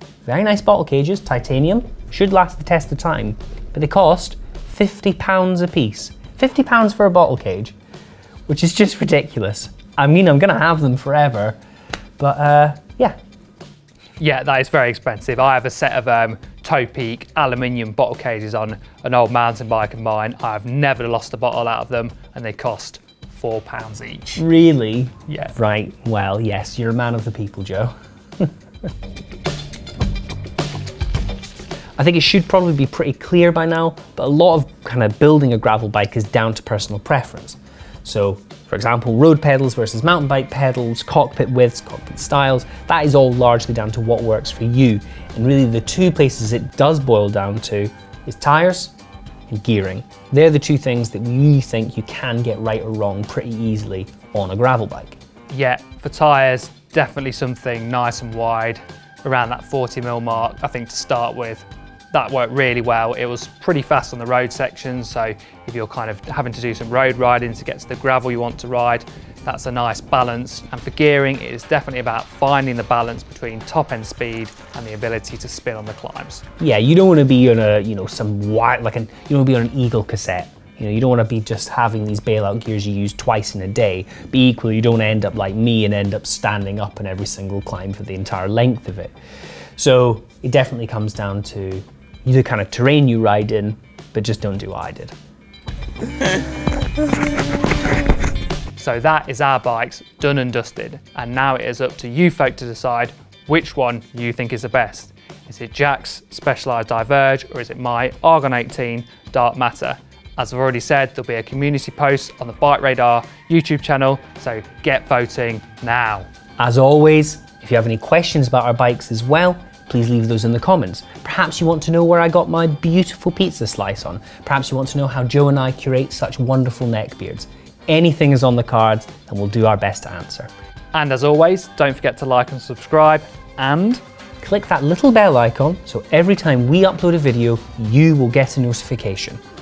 very nice bottle cages, titanium, should last the test of time, but they cost 50 pounds a piece. 50 pounds for a bottle cage, which is just ridiculous. I mean, I'm gonna have them forever, but uh, yeah. Yeah, that is very expensive. I have a set of um, Topeak aluminium bottle cages on an old mountain bike of mine. I've never lost a bottle out of them and they cost four pounds each. Really? Yeah. Right, well, yes, you're a man of the people, Joe. I think it should probably be pretty clear by now, but a lot of kind of building a gravel bike is down to personal preference. So, for example, road pedals versus mountain bike pedals, cockpit widths, cockpit styles, that is all largely down to what works for you. And really the two places it does boil down to is tyres and gearing. They're the two things that we think you can get right or wrong pretty easily on a gravel bike. Yeah, for tyres, definitely something nice and wide, around that 40 mil mark, I think to start with. That worked really well. It was pretty fast on the road sections, so if you're kind of having to do some road riding to get to the gravel you want to ride, that's a nice balance. And for gearing, it is definitely about finding the balance between top end speed and the ability to spin on the climbs. Yeah, you don't want to be on a, you know, some wide, like an, you don't be on an Eagle cassette. You know, you don't want to be just having these bailout gears you use twice in a day. But equally, you don't end up like me and end up standing up in every single climb for the entire length of it. So it definitely comes down to the kind of terrain you ride in, but just don't do what I did. So that is our bikes done and dusted. And now it is up to you folk to decide which one you think is the best. Is it Jack's Specialized Diverge or is it my Argon 18 Dark Matter? As I've already said, there'll be a community post on the BikeRadar YouTube channel, so get voting now. As always, if you have any questions about our bikes as well, please leave those in the comments. Perhaps you want to know where I got my beautiful pizza slice on. Perhaps you want to know how Joe and I curate such wonderful neck beards. Anything is on the cards and we'll do our best to answer. And as always, don't forget to like and subscribe and Click that little bell icon so every time we upload a video, you will get a notification.